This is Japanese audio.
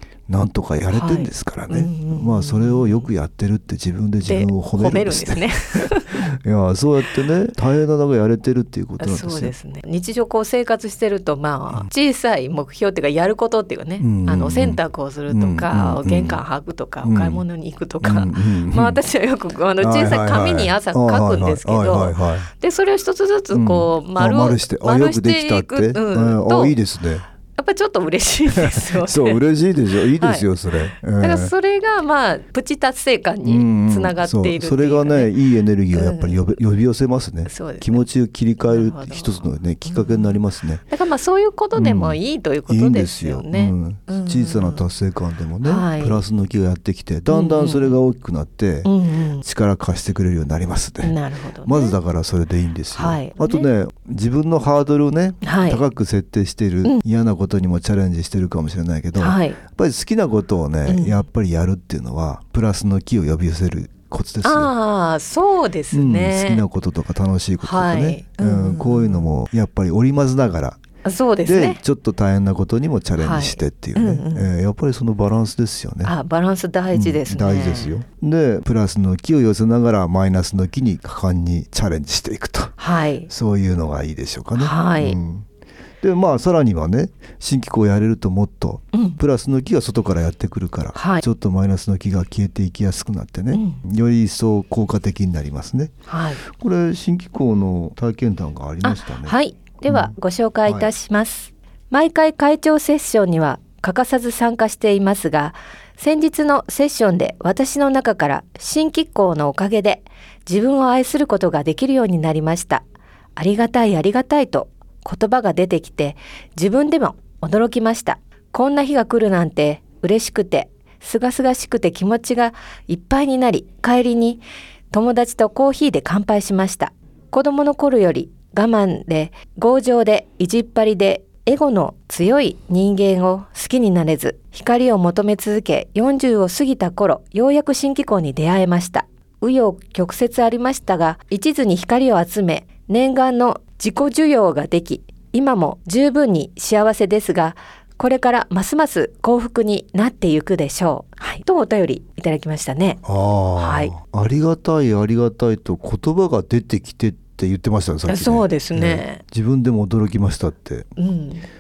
なんとかやれてんですからね、はいうんうんうんまあそれをよくやってるって自分で自分を褒めるんでですねね。 いやそうやってね大変な中やれてるっていうことなんですよそうですね日常こう生活してるとまあ小さい目標っていうかやることっていうかね、うんあの洗濯をするとか、うん玄関履くとか、うんお買い物に行くとうんか、うんうんまあ私はよくあの小さい紙に朝書くんですけはいはいどはいはいはいはいはいでそれを一つずつこううん丸を、あしてあよくできたって、丸していくううんん、あといいやです ねっぱりちょっと嬉しいですよ ね。そう嬉しいでしょいいですよ、それ、うん だからそれがまあプチ達成感うんうんにつながっているっていうか、そうそれがねいいエネルギーをやっぱり呼び,、呼び寄せますねそうですね気持ちを切り替なえるほるど一つのねきっかけになりますね、だからまあそういうことでもいいというこいいとんでですすよよね。ううんんうん小さな達成感でもね、はいプラスの気がやってきてだんだんそれが大きくなって、うん力貸してくれるようになりますうん、ねなるほど、ね。まずだからそれでいいんですよ、はいあとね自分のハードルをね、はい高く設定している、嫌なことにもチャレンジしてるかもしれないけど、はいやっぱり好きなことをね、うんやっぱりやるっていうのはプラスの気を呼び寄せるコツですよああそうですうん、好きなね。こととか楽しいこととかね、はいうんうんこういうのもやっぱり織り交ぜながらそうですね。ちょっと大変なことにもチャレンジしてっていうね、はいうんうんえーやっぱりそのバランスですよね。あバランス大事ですね。うん大事ですよ。でプラスの気を寄せながらマイナスの気に果敢にチャレンジしていくとはい。そういうのがいいでしょうかね。はいうんでまあさらにはね新機構をやれるともっとうんプラスの気が外からやってくるから、はいちょっとマイナスの気が消えていきやすくなってね、より一層効果的になりますね。はい。これ新機構の体験談がありましたね。はい。でうはんご紹介いたします。毎回会長セッションには欠かさず参加していますが、先日のセッションで私の中から新機構のおかげで自分を愛することができるようになりました。ありがたいありがたいと言葉が出てきて自分でも驚きました。こんな日が来るなんて嬉しくてすがすがしくて気持ちがいっぱいになり、帰りに友達とコーヒーで乾杯しました。子供の頃より我慢で、強情で、意地っ張りで、エゴの強い人間を好きになれず、光を求め続け、40を過ぎた頃、ようやく新機構に出会えました。紆余曲折ありましたが、一途に光を集め、念願の自己需要ができ、今も十分に幸せですが、これからますます幸福になってゆくでしょう。はい、とお便りいただきましたね。ああ、はいありがたいありがたいと言葉が出てきてって言ってましたねさっきねそうですね自分でも驚きましたってうん、